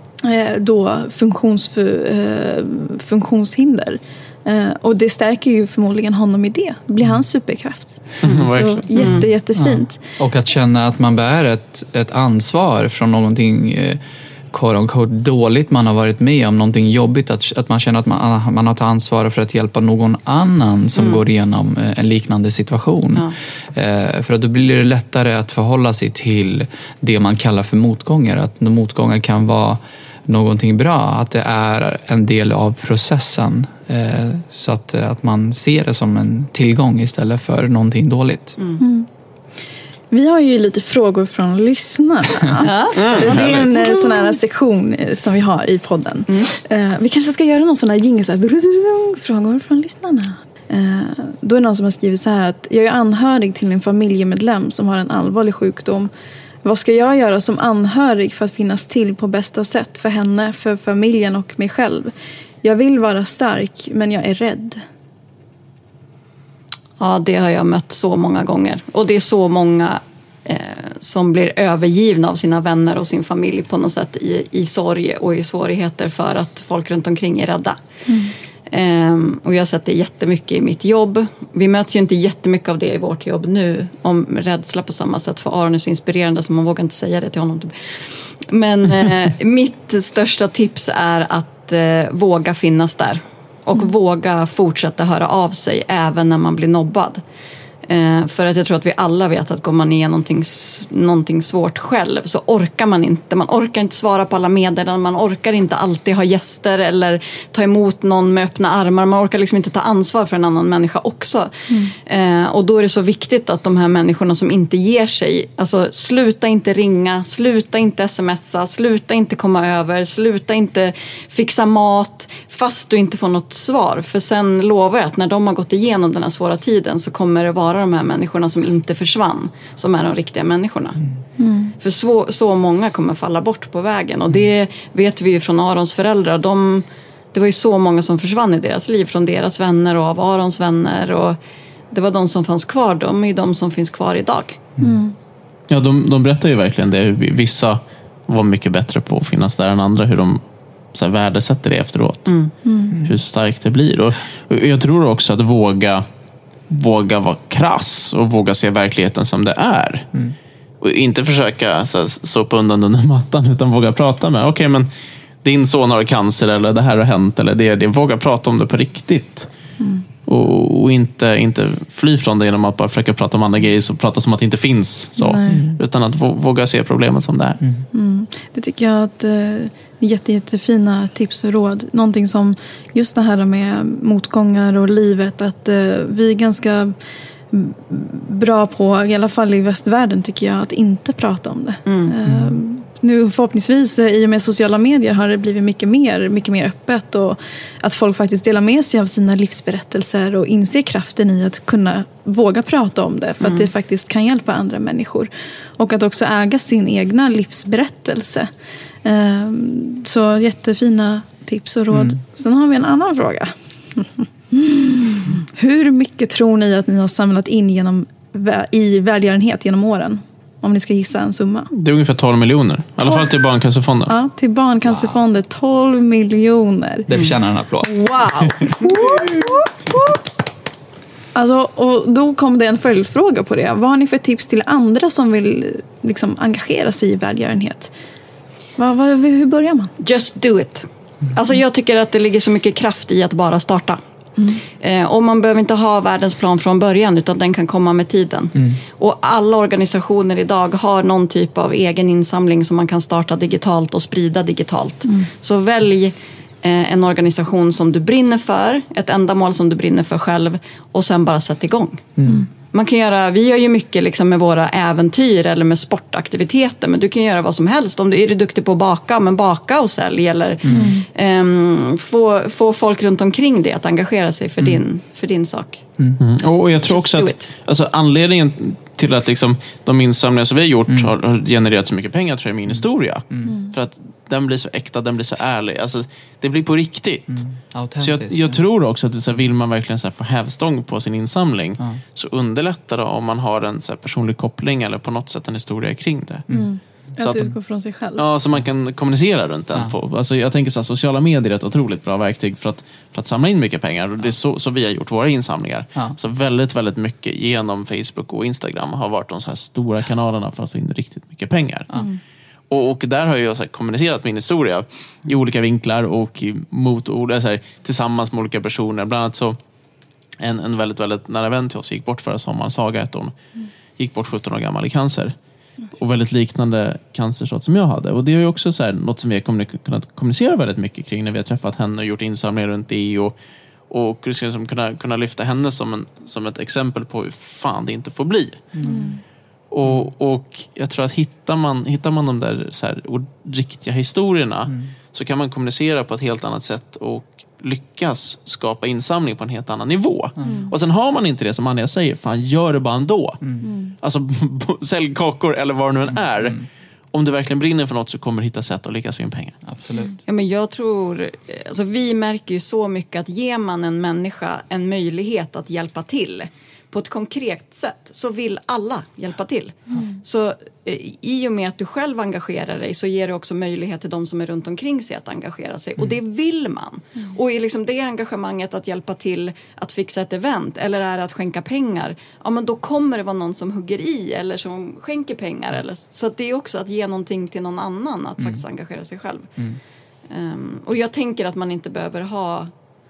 då funktions, eh, funktionshinder. Eh, och det stärker ju förmodligen honom i det. Det blir hans superkraft. Så Verkligen. jätte, jättefint. Och att känna att man bär ett, ett ansvar från någonting eh, quote unquote, dåligt man har varit med om, någonting jobbigt, att, att man känner att man, man har tagit ansvar för att hjälpa någon annan som går igenom eh, en liknande situation. Eh, för att då blir det lättare att förhålla sig till det man kallar för motgångar. Att motgångar kan vara någonting bra, att det är en del av processen. Eh, så att, att man ser det som en tillgång istället för någonting dåligt. Vi har ju lite frågor från lyssnarna. Det är en sån här sektion eh, som vi har i podden. Eh, vi kanske ska göra någon sån här jingle, så här, frågor från lyssnarna. Eh, då är det någon som har skrivit så här att jag är anhörig till en familjemedlem som har en allvarlig sjukdom. Vad ska jag göra som anhörig för att finnas till på bästa sätt för henne, för familjen och mig själv? Jag vill vara stark, men jag är rädd. Ja, det har jag mött så många gånger. Och det är så många som blir övergivna av sina vänner och sin familj på något sätt i, i sorg och i svårigheter för att folk runt omkring är rädda. Ehm, och jag har sett det jättemycket i mitt jobb. Vi möts ju inte jättemycket av det i vårt jobb nu, om rädsla på samma sätt. För Aron är så inspirerande så man vågar inte säga det till honom. Men eh, mitt största tips är att eh, våga finnas där. Och våga fortsätta höra av sig även när man blir nobbad. Eh, för att jag tror att vi alla vet att går man igenom någonting, någonting svårt själv så orkar man inte. Man orkar inte svara på alla meddelanden, man orkar inte alltid ha gäster eller ta emot någon med öppna armar. Man orkar liksom inte ta ansvar för en annan människa också. Eh, och då är det så viktigt att de här människorna som inte ger sig, alltså sluta inte ringa, sluta inte smsa, sluta inte komma över, sluta inte fixa mat fast du inte får något svar. För sen lovar jag att när de har gått igenom den här svåra tiden så kommer det vara de här människorna som inte försvann som är de riktiga människorna. För så, så många kommer falla bort på vägen och det vet vi ju från Arons föräldrar. De, det var ju så många som försvann i deras liv från deras vänner och av Arons vänner. Och det var de som fanns kvar, de är ju de som finns kvar idag. Ja, de, de berättar ju verkligen det. Vissa var mycket bättre på att finnas där än andra. Hur de så här, värdesätter det efteråt. Hur starkt det blir. Och, och jag tror också att våga, våga vara krass och våga se verkligheten som det är. Och inte försöka så här, sopa undan under mattan utan våga prata med. Okej, men din son har cancer eller det här har hänt. Eller det, det. Våga prata om det på riktigt. Och, och inte, inte fly från det genom att bara försöka prata om andra grejer och prata som att det inte finns. Så. Nej. Utan att vå- våga se problemet som det är. Det tycker jag att eh, jätte, jättefina tips och råd. Någonting som just det här med motgångar och livet. Att eh, vi är ganska mm, bra på, i alla fall i västvärlden tycker jag, att inte prata om det. Eh, nu förhoppningsvis eh, i och med sociala medier har det blivit mycket mer, mycket mer öppet och att folk faktiskt delar med sig av sina livsberättelser och inser kraften i att kunna våga prata om det för att det faktiskt kan hjälpa andra människor. Och att också äga sin egna livsberättelse. Ehm, Så jättefina tips och råd. Sen har vi en annan fråga. Hur mycket tror ni att ni har samlat in genom, i välgörenhet genom åren? Om ni ska gissa en summa. Det är ungefär 12 miljoner. I alla fall till Barncancerfonden. Ja, till Barncancerfonden 12 miljoner. Det förtjänar en applåd. Wow! Alltså, och då kom det en följdfråga på det. Vad har ni för tips till andra som vill liksom, engagera sig i välgörenhet? Vad, vad, hur börjar man? Just do it. Alltså jag tycker att det ligger så mycket kraft i att bara starta. Eh, och man behöver inte ha världens plan från början utan den kan komma med tiden. Och alla organisationer idag har någon typ av egen insamling som man kan starta digitalt och sprida digitalt. Så välj eh, en organisation som du brinner för, ett ändamål som du brinner för själv och sen bara sätt igång. Man kan göra, vi gör ju mycket liksom med våra äventyr eller med sportaktiviteter men du kan göra vad som helst. Om du är du duktig på att baka, men baka och sälj eller ehm, få, få folk runt omkring dig att engagera sig för, din, för din sak. Mm. Och jag tror också att alltså, anledningen till att liksom, de insamlingar som vi har gjort har, har genererat så mycket pengar tror jag är min historia. För att den blir så äkta, den blir så ärlig. Alltså, det blir på riktigt. Så jag, jag tror också att så här, vill man verkligen så här, få hävstång på sin insamling så underlättar det om man har en så här, personlig koppling eller på något sätt en historia kring det. Så Att att, utgå från sig själv. Ja, så man kan kommunicera runt den. På. Alltså, jag tänker så här, sociala medier är ett otroligt bra verktyg för att, för att samla in mycket pengar. Och det är så, så vi har gjort våra insamlingar. Ja. Så väldigt, väldigt mycket genom Facebook och Instagram har varit de så här stora kanalerna för att få in riktigt mycket pengar. Och, och där har jag så här kommunicerat min historia i olika vinklar och i motord, så här, tillsammans med olika personer. Bland annat så en, en väldigt, väldigt nära vän till oss gick bort förra sommaren, Saga hette hon. Gick bort 17 år gammal i cancer. Och väldigt liknande cancersort som jag hade. Och det är ju också så här, något som vi har kunnat kommunicera väldigt mycket kring när vi har träffat henne och gjort insamlingar runt det. Och, och liksom kunna, kunna lyfta henne som, en, som ett exempel på hur fan det inte får bli. Mm. Och, och jag tror att hittar man, hittar man de där så här, riktiga historierna så kan man kommunicera på ett helt annat sätt och lyckas skapa insamling på en helt annan nivå. Och sen har man inte det som Anja säger, fan gör det bara ändå. Alltså sälj kakor eller vad det nu än är. Om du verkligen brinner för något så kommer du hitta sätt att lyckas få in pengar. Absolut. Ja, men jag tror, alltså vi märker ju så mycket att ger man en människa en möjlighet att hjälpa till på ett konkret sätt så vill alla hjälpa till. Så eh, i och med att du själv engagerar dig så ger det också möjlighet till de som är runt omkring sig att engagera sig. Och det vill man. Och är liksom det engagemanget att hjälpa till att fixa ett event eller är att skänka pengar, ja men då kommer det vara någon som hugger i eller som skänker pengar. Eller, så att det är också att ge någonting till någon annan, att faktiskt engagera sig själv. Ehm, och jag tänker att man inte behöver ha